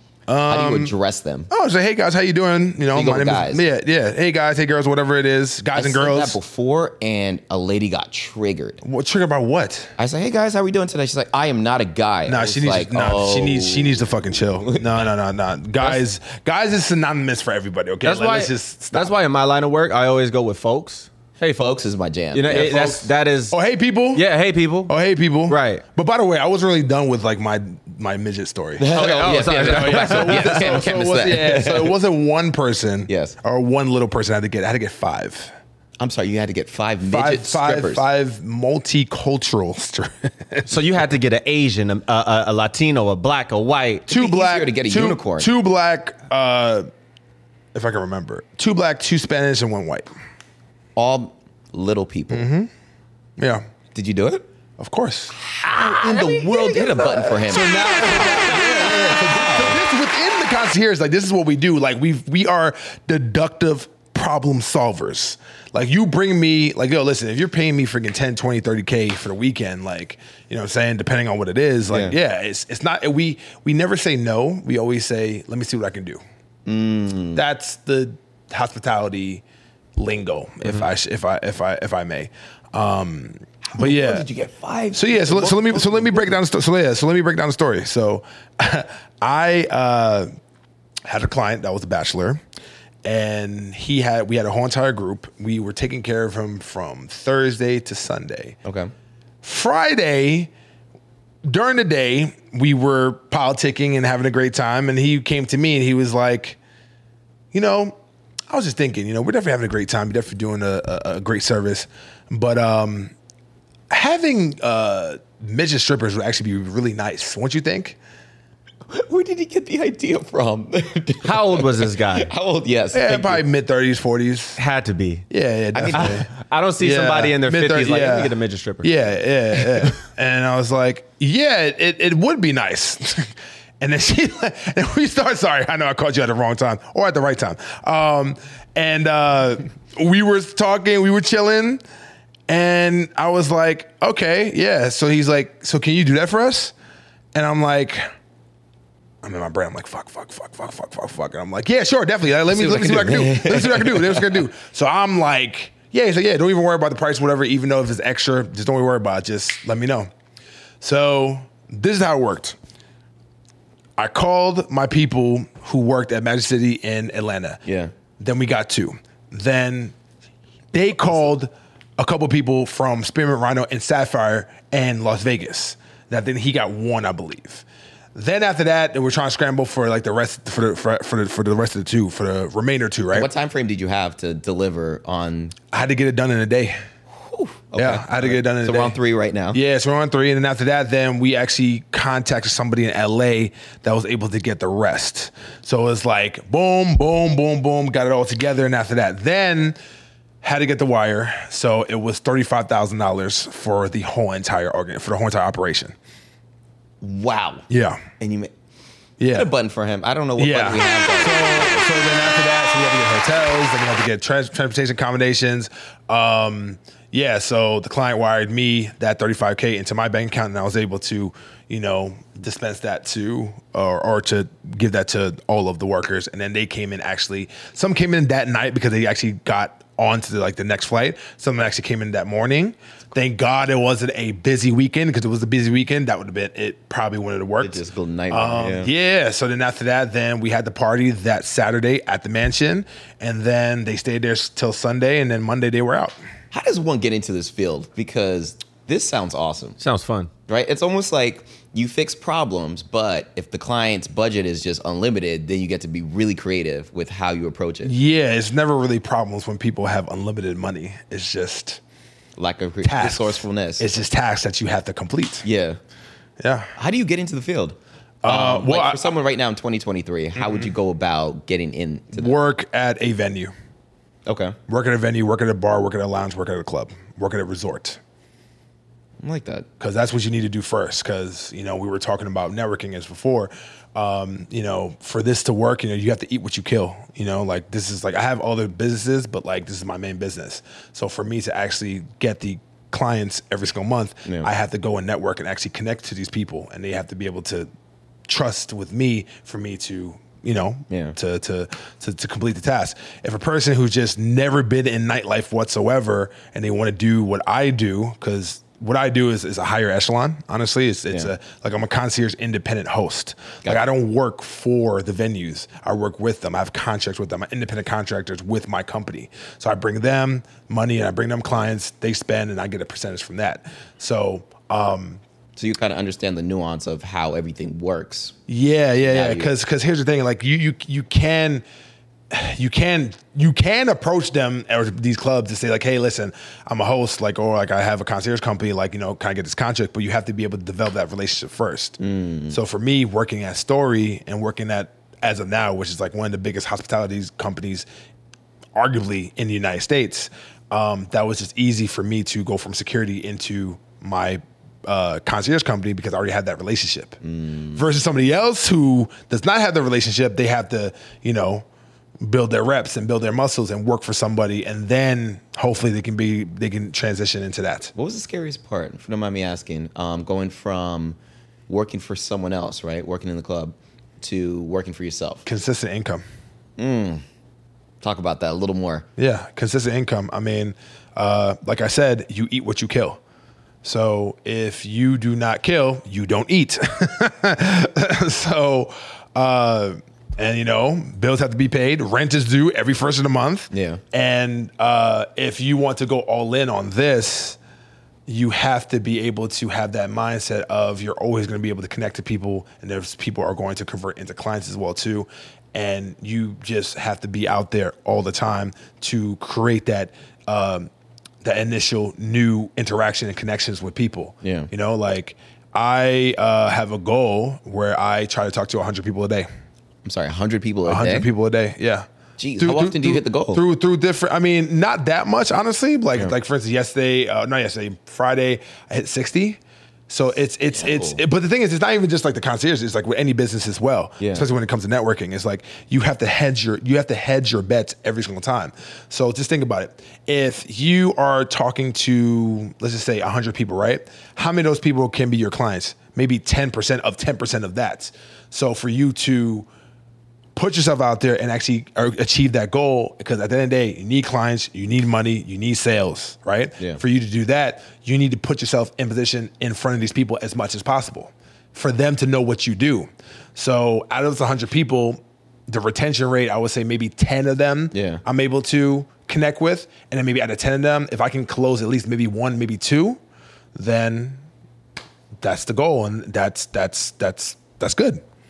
How do you address them? Oh, say, hey guys, how you doing? You know, You go my with name guys. is yeah, yeah. Hey guys, hey girls, whatever it is, guys and I said girls. that before, and a lady got triggered. What trigger by what? I said, "Hey guys, how we doing today?" She's like, "I am not a guy." I Nah, was she needs. like, nah, she needs. She "Oh." needs to fucking chill. No, no, no, no. Guys, guys is synonymous for everybody. Okay, That's Like, why. Let's just stop. That's why in my line of work, I always go with folks. Hey, folks, is my jam. You know, Yeah. it- that's folks. that is. Oh hey people. yeah. Hey, people. Oh hey people. Right. But by the way, I was really done with like my my midget story. Oh, oh, yes, sorry, yes, sorry. go back. So Yes, so, can't- so can't it miss wasn't, that. yeah, so it wasn't one person. Yes. Or one little person. I had to get. I had to get five. I'm sorry, you had to get five midget Five, five, strippers. five multicultural strippers. So you had to get an Asian, a, a, a Latino, a black, a white. two be black easier to get a two, unicorn. Two black, uh, if I can remember, two black, two Spanish, and one white. All little people. Mm-hmm. Yeah, Did you do it? of course. In the world, hit a button for him. So this within the concierge, like this is what we do. Like we we are deductive problem solvers. Like you bring me, like yo, listen, if you're paying me freaking 10, 20, 30 k for the weekend, like you know, what I'm saying depending on what it is, like Yeah. yeah, it's it's not we we never say no. We always say, let me see what I can do. Mm. That's the hospitality lingo, Mm-hmm. if I sh- if I if I if I may. Um, but yeah, Did you get five? so yeah, so, let- so let me so let me break down the story. So yeah, so let me break down the story. So I uh, had a client that was a bachelor, and he had we had a whole entire group. We were taking care of him from Thursday to Sunday. Okay. Friday, during the day, we were politicking and having a great time. And he came to me and he was like, you know, I was just thinking, you know, we're definitely having a great time. We're definitely doing a, a, a great service. But um, having uh, midget strippers would actually be really nice, won't you think? Where did he get the idea from? How old was this guy? How old? Yes. Yeah, thank you. probably mid 30s, 40s. Had to be. Yeah, yeah, definitely. I don't see Yeah, somebody in their mid- fifties like yeah. let me get a midget stripper. Yeah, yeah, yeah. and I was like, yeah, it, it would be nice. and then she, and we start, sorry, I know I called you at the wrong time or at the right time. Um, and uh, we were talking, we were chilling. And I was like, okay, yeah. So he's like, so can you do that for us? And I'm like, I'm in my brain. I'm like, fuck, fuck, fuck, fuck, fuck, fuck, fuck. And I'm like, yeah, sure, definitely. Like, let me let me see what I can do. Let me see what I can do. Let me see what I can do. So I'm like, yeah, he's like, yeah, don't even worry about the price, whatever. Even though if it's extra, just don't worry about it. Just let me know. So this is how it worked. I called my people who worked at Magic City in Atlanta. Yeah. Then we got two. Then they called a couple people from Spearmint Rhino and Sapphire and Las Vegas. Now then he got one, I believe. Then after that, they were trying to scramble for like the rest for the for, for the for the rest of the two for the remainder two, right? What time frame did you have to deliver on? I had to get it done in a day. Okay. Yeah, I had to get it done in So a day. we're on three right now. Yeah, so we're on three, and then after that, then we actually contacted somebody in LA that was able to get the rest. So it was like boom, boom, boom, boom, got it all together, and after that, then had to get the wire. So it was thirty five thousand dollars for the whole entire organ for the whole entire operation. Wow. Yeah, And you ma- yeah. hit a button for him. I don't know what Yeah. button we have. So, so then after that, so we have to get hotels, then we have to get trans- transportation accommodations. Um, yeah, so the client wired me that 35K into my bank account, and I was able to, you know, dispense that to or, or to give that to all of the workers. And then they came in actually, some came in that night because they actually got onto the, like the next flight. Some actually came in that morning. Thank God it wasn't a busy weekend because it was a busy weekend. That would have been it. Probably wouldn't have worked. just go nightmare, Um, yeah. yeah. So then after that, then we had the party that Saturday at the mansion, and then they stayed there s- till Sunday, and then Monday they were out. How does one get into this field? Because this sounds awesome, Sounds fun. right? It's almost like you fix problems, but if the client's budget is just unlimited, then you get to be really creative with how you approach it. Yeah, it's never really problems when people have unlimited money. It's just Lack of cre- tasks. resourcefulness. It's just tasks that you have to complete. yeah. Yeah. How do you get into the field? Uh, Um, well, I- like Mm-hmm. for someone right now in 2023, how would you go about getting into? The- work at a venue. okay. Work at a venue. Work at a bar. Work at a lounge. Work at a club. Work at a resort. I like that. because that's what you need to do first. Because you know we were talking about networking as before. Um, you know, for this to work, you know, you have to eat what you kill. You know, like this is like I have other businesses, but like this is my main business. So for me to actually get the clients every single month, Yeah. I have to go and network and actually connect to these people, and they have to be able to trust with me for me to. You know, Yeah. to, to to to complete the task. If a person who's just never been in nightlife whatsoever and they want to do what I do, because what I do is, is a higher echelon. Honestly, it's it's Yeah. a like I'm a concierge independent host. Got like it. I don't work for the venues. I work with them. I have contracts with them. I'm independent contractors with my company. So I bring them money and I bring them clients. They spend and I get a percentage from that. So um, So you kind of understand the nuance of how everything works. yeah, yeah, yeah. Value. Because because here's the thing, like you you you can. You can you can approach them or these clubs and say like, hey, listen, I'm a host, like, or like I have a concierge company, like, you know, can I get this contract? But you have to be able to develop that relationship first. So for me, working at Story and working at as of now, which is like one of the biggest hospitality companies arguably in the United States, um, that was just easy for me to go from security into my uh, concierge company because I already had that relationship. Versus somebody else who does not have the relationship, they have to, you know, build their reps and build their muscles and work for somebody, and then hopefully they can be they can transition into that. What was the scariest part, if you don't mind me asking, um, going from working for someone else, right, working in the club, to working for yourself? Consistent income. Talk about that a little more. Yeah, consistent income. I mean, uh, like I said, you eat what you kill. So if you do not kill, you don't eat. so, uh, and you know, bills have to be paid. Rent is due every first of the month. Yeah. And uh, if you want to go all in on this, you have to be able to have that mindset of you're always going to be able to connect to people and there's people are going to convert into clients as well too and you just have to be out there all the time to create that um that initial new interaction and connections with people Yeah. you know like i uh have a goal where i try to talk to 100 people a day I'm sorry, 100 people a 100 day. people a day yeah Jeez, how often do you hit the goal? through through different. I mean, not that much, honestly. Like like for instance, yesterday, uh, not yesterday, Friday, I hit sixty. So it's it's it's. Yo. but the thing is, it's not even just like the concierge. It's like with any business as well, Yeah. especially when it comes to networking. It's like you have to hedge your you have to hedge your bets every single time. So just think about it. If you are talking to let's just say hundred people, right? How many of those people can be your clients? Maybe ten percent of ten percent of that. So for you to put yourself out there and actually uh, achieve that goal because at the end of the day you need clients you need money you need sales right Yeah. for you to do that you need to put yourself in position in front of these people as much as possible for them to know what you do so out of the 100 people the retention rate i would say maybe 10 of them Yeah. i'm able to connect with and then maybe out of 10 of them if i can close at least maybe one maybe two then that's the goal and that's that's that's that's good